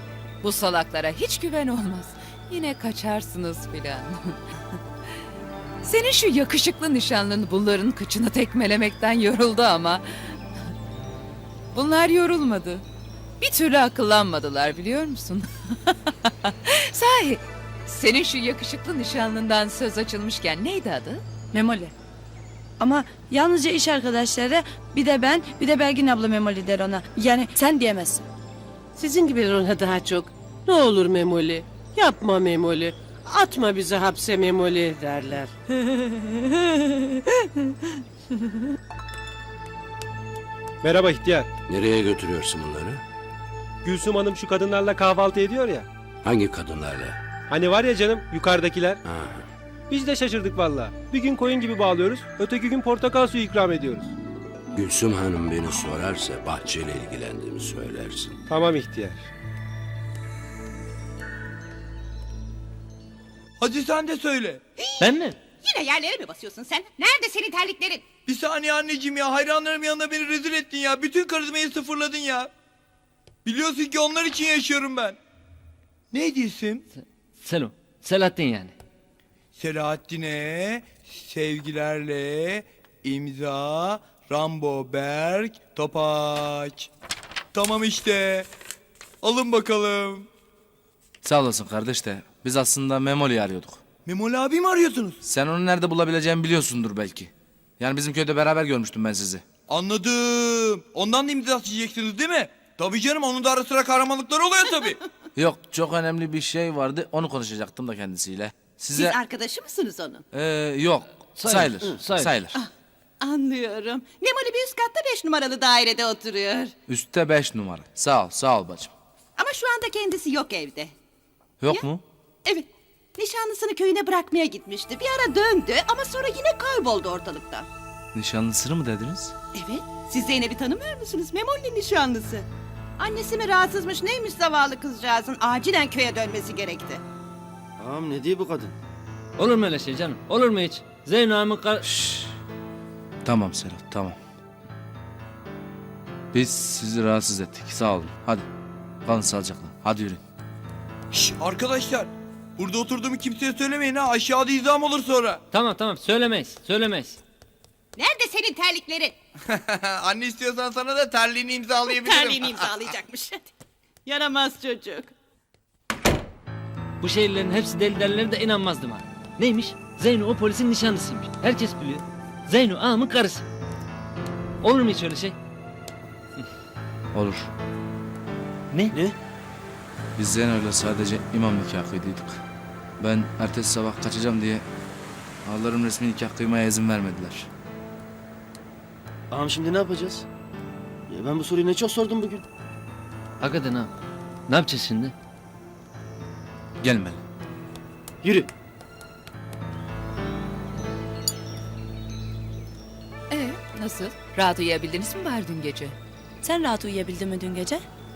Bu salaklara hiç güven olmaz. Yine kaçarsınız filan. Senin şu yakışıklı nişanlın bunların kıçını tekmelemekten yoruldu ama... Bunlar yorulmadı. Bir türlü akıllanmadılar biliyor musun? Sahi, senin şu yakışıklı nişanlından söz açılmışken neydi adı? Memoli. Ama yalnızca iş arkadaşları bir de ben bir de Belgin abla Memoli der ona. Yani sen diyemezsin. Sizin gibiler ona daha çok. Ne olur Memoli. Yapma Memoli. Atma bizi hapse Memoli derler. Merhaba ihtiyar. Nereye götürüyorsun bunları? Gülsüm Hanım şu kadınlarla kahvaltı ediyor ya. Hangi kadınlarla? Hani var ya canım yukarıdakiler. Ha, Biz de şaşırdık valla. Bir gün koyun gibi bağlıyoruz. Öteki gün portakal suyu ikram ediyoruz. Gülsüm Hanım beni sorarsa bahçeyle ilgilendiğimi söylersin. Tamam ihtiyar. Hadi sen de söyle. Ben mi? Yine yerlere mi basıyorsun sen? Nerede senin terliklerin? Bir saniye anneciğim ya hayranlarım yanında beni rezil ettin ya. Bütün karizmayı sıfırladın ya. Biliyorsun ki onlar için yaşıyorum ben. Neydi isim? Selo. Selahattin yani. Selahattin'e sevgilerle imza Rambo Berk Topaç. Tamam işte. Alın bakalım. Sağ olasın kardeş de biz aslında Memoli'yi arıyorduk. Memoli abi mi arıyorsunuz? Sen onu nerede bulabileceğimi biliyorsundur belki. Yani bizim köyde beraber görmüştüm ben sizi. Anladım. Ondan da imza isteyeceksiniz değil mi? Tabii canım onun da ara sıra kahramanlıkları oluyor tabii. Yok çok önemli bir şey vardı onu konuşacaktım da kendisiyle. Siz Size arkadaşı mısınız onun? Ee, yok sayılır Sayılır, sayılır. sayılır. Anlıyorum. Memoli bir üst katta beş numaralı dairede oturuyor. Üstte beş numara. Sağ ol sağ ol bacım. Ama şu anda kendisi yok evde. Yok Ya? mu? Evet. Nişanlısını köyüne bırakmaya gitmişti. Bir ara döndü ama sonra yine kayboldu ortalıktan. Nişanlısını mı dediniz? Evet. Siz Zeynep'i tanımıyor musunuz? Memoli'nin nişanlısı. Annesi mi rahatsızmış neymiş zavallı kızcağızın acilen köye dönmesi gerekti. Ağam ne diyor bu kadın? Olur mu öyle şey canım? Olur mu hiç? Zeyno Ağam'ın kar... Şşş. Tamam Serhat tamam. Biz sizi rahatsız ettik sağ olun. Hadi kalın sağlıcakla. Hadi yürüyün. Şş, arkadaşlar. Burada oturduğumu kimseye söylemeyin ha. Aşağıda izam olur sonra. Tamam tamam söylemeyiz. Söylemeyiz. Nerede senin terliklerin? Anne istiyorsan sana da terliğini imzalayabilirim. Terliğini imzalayacakmış. Yaramaz çocuk. Bu şehirlerin hepsi deli delileri de inanmazdım ha. Neymiş? Zeyno o polisin nişanlısıymış. Herkes biliyor. Zeyno Ağam'ın karısı. Olur mu hiç öyle şey? Olur. Ne? Ne? Biz Zeno'yla sadece imam nikahı kıydıydık. Ben ertesi sabah kaçacağım diye ağalarım resmi nikah kıymaya izin vermediler. Ağam şimdi ne yapacağız? Ya ben bu soruyu ne çok sordum bugün. Hakikaten ha. Ne yapacağız şimdi? Gelmeli. Yürü. Ee, nasıl? Rahat uyuyabildiniz mi bari dün gece? Sen rahat uyuyabildin mi dün gece?